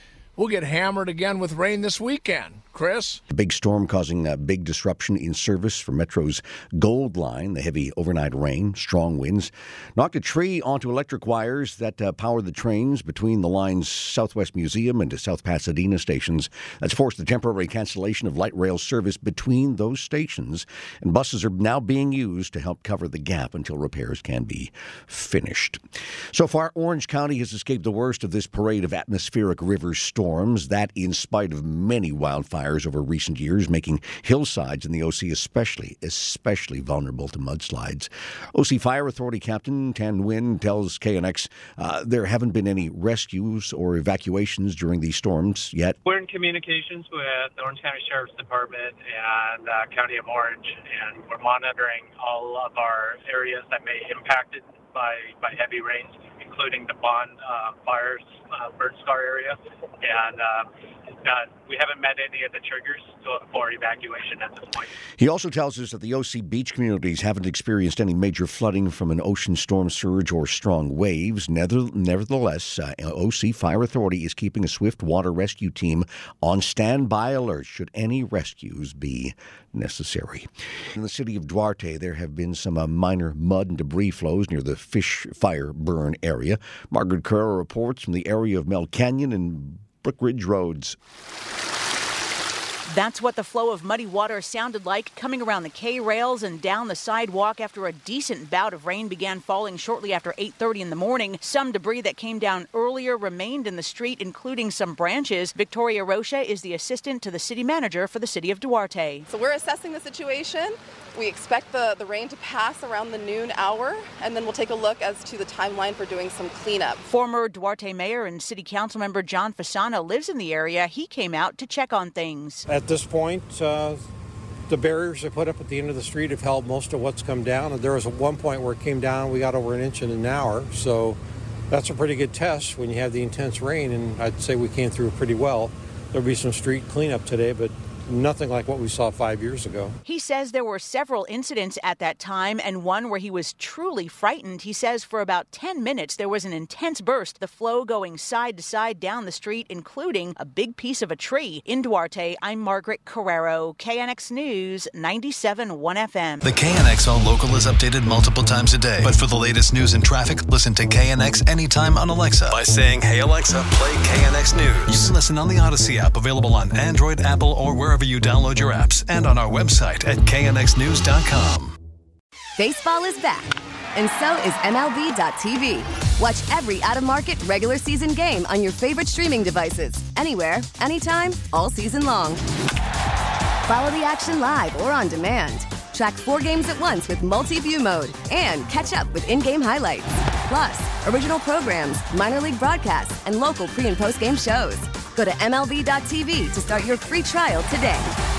we'll get hammered again with rain this weekend. Chris? The big storm causing a big disruption in service for Metro's Gold Line. The heavy overnight rain, strong winds, knocked a tree onto electric wires that uh, power the trains between the line's Southwest Museum and to South Pasadena stations. That's forced the temporary cancellation of light rail service between those stations, and buses are now being used to help cover the gap until repairs can be finished. So far, Orange County has escaped the worst of this parade of atmospheric river storms, that in spite of many wildfires over recent years, making hillsides in the OC especially, especially vulnerable to mudslides. OC Fire Authority Captain Tan Nguyen tells KNX uh, there haven't been any rescues or evacuations during these storms yet. We're in communications with Orange County Sheriff's Department and uh, County of Orange, and we're monitoring all of our areas that may be impacted by, by heavy rains, including the Bond uh, Fires uh, Burn Scar area. And uh, we haven't met any of the triggers for evacuation at this point. He also tells us that the OC beach communities haven't experienced any major flooding from an ocean storm surge or strong waves. Nevertheless, uh, OC Fire Authority is keeping a swift water rescue team on standby alert should any rescues be necessary. In the city of Duarte, there have been some uh, minor mud and debris flows near the fish fire burn area. Margaret Carrero reports from the area of Melcanyon and Brookridge roads. That's what the flow of muddy water sounded like coming around the K rails and down the sidewalk after a decent bout of rain began falling shortly after 8:30 in the morning. Some debris that came down earlier remained in the street including some branches. Victoria Rocha is the assistant to the city manager for the city of Duarte. So we're assessing the situation. We expect the, the rain to pass around the noon hour, and then we'll take a look as to the timeline for doing some cleanup. Former Duarte Mayor and City Council member John Fasano lives in the area. He came out to check on things. At this point, uh, the barriers they put up at the end of the street have held most of what's come down. There was one point where it came down, we got over an inch in an hour, so that's a pretty good test when you have the intense rain, and I'd say we came through pretty well. There'll be some street cleanup today, but nothing like what we saw five years ago. He says there were several incidents at that time and one where he was truly frightened. He says for about 10 minutes there was an intense burst, the flow going side to side down the street, including a big piece of a tree. In Duarte, I'm Margaret Carrero, KNX News 97.1 FM. The KNX All Local is updated multiple times a day. But for the latest news and traffic, listen to KNX anytime on Alexa by saying, Hey Alexa, play KNX News. You can listen on the Audacy app, available on Android, Apple, or wherever you download your apps, and on our website at knxnews.com. Baseball is back, and so is MLB.tv. Watch every out of market regular season game on your favorite streaming devices, anywhere, anytime, all season long. Follow the action live or on demand. Track four games at once with multi view mode and catch up with in game highlights. Plus, original programs, minor league broadcasts, and local pre and post game shows. Go to MLB.tv to start your free trial today.